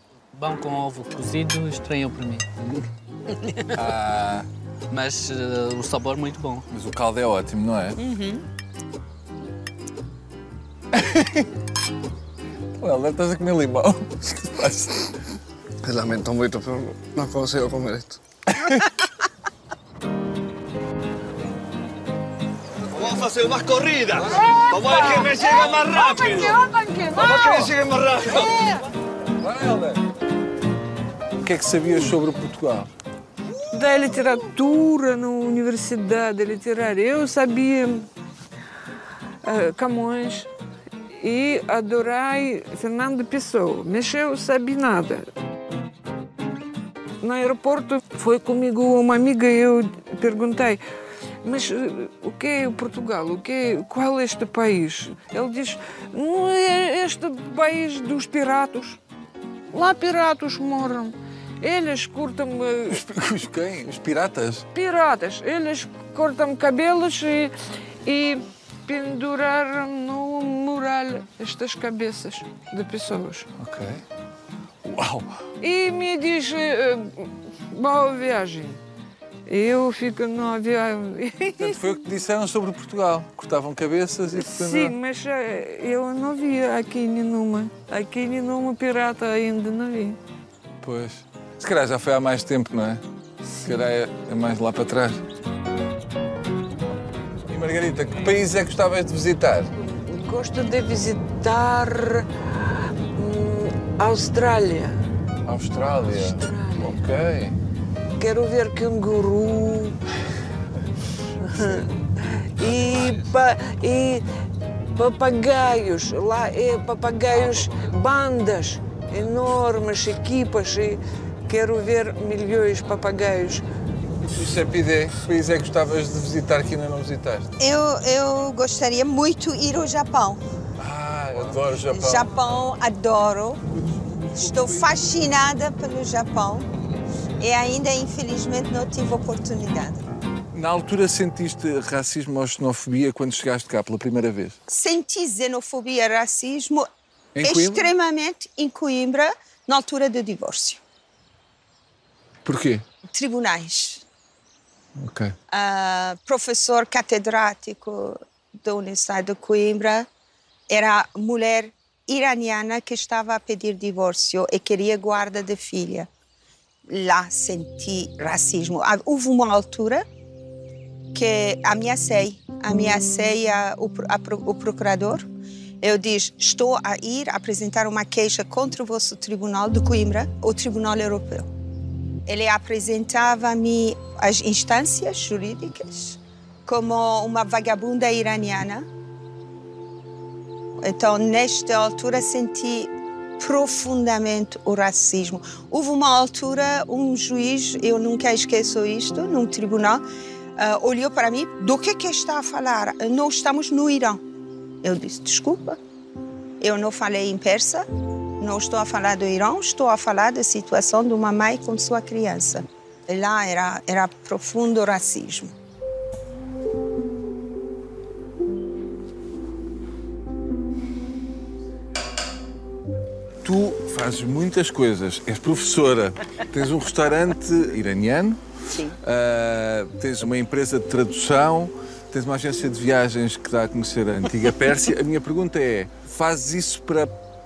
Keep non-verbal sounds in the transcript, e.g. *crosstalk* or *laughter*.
Pão com ovo cozido estranho para mim. *laughs* Ah, Mas eh, o sabor muito bom. mas o caldo é ótimo, não é? Uhum. *laughs* Well, estás a comer limão. O que se passa? Lamento mucho, pero no consigo comer esto. *laughs* Vamos a hacer más corridas. Vamos a ver quién me llega más rápido. Vamos a ver quién llegue más rápido. Vai, Helder. O que é que sabias sobre Portugal? Da literatura na universidade literária. Eu sabia eh, Camões e adorei Fernando Pessoa, mas eu sabia nada. No aeroporto foi comigo uma amiga e eu perguntei mas eh, o que é Portugal? O que é, qual é este país? Ele diz, não é este país dos piratas. Lá piratas moram. Eles cortam eh, *laughs* Os quem? Os piratas? piratas. Eles cortam cabelos e, e penduraram no mural estas cabeças de pessoas. Ok. Uau! E me diz, eh, boa viagem. Eu fico no avião. Portanto, foi o que disseram sobre Portugal. Cortavam cabeças e Sim, mas eh, eu não vi aqui nenhuma. Aqui nenhuma pirata ainda não vi. Pois. Se calhar já foi há mais tempo, não é? Se calhar é, é mais lá para trás. E Margarita, que país é que gostavas de visitar? Gosto de visitar hum, Austrália. Austrália. Austrália. Ok. Quero ver canguru. e, pa, e papagaios. Lá é papagaios, bandas enormes, equipas. E quero ver milhões de papagaios. E Chapidé, que país é que gostavas de visitar que ainda não visitaste? Eu, eu gostaria muito de ir ao Japão. Ah, adoro o Japão. Japão, adoro. Estou fascinada pelo Japão e ainda, infelizmente, não tive oportunidade. Na altura sentiste racismo ou xenofobia quando chegaste cá pela primeira vez? Senti xenofobia e racismo Em extremamente em Coimbra, na altura do divórcio. Porquê? Tribunais. Ok. Ah, professor catedrático da Universidade de Coimbra era mulher iraniana que estava a pedir divórcio e queria guarda de filha. Lá senti racismo. Ah, Houve uma altura que ameacei, ameacei a, o, a o procurador. Eu disse, estou a ir apresentar uma queixa contra o vosso tribunal de Coimbra, o Tribunal Europeu. Ele apresentava-me as instâncias jurídicas como uma vagabunda iraniana. Então, nesta altura, senti profundamente o racismo. Houve uma altura, um juiz, eu nunca esqueço isto, num tribunal, ah, olhou para mim, do que que está a falar? Nós estamos no Irã. Eu disse, desculpa, eu não falei em persa, não estou a falar do Irã, estou a falar da situação de uma mãe com sua criança. Lá era, era profundo racismo. Fazes muitas coisas. És professora, tens um restaurante iraniano, Sim. ah, tens uma empresa de tradução, tens uma agência de viagens que dá a conhecer a antiga Pérsia. A minha pergunta é: fazes isso para,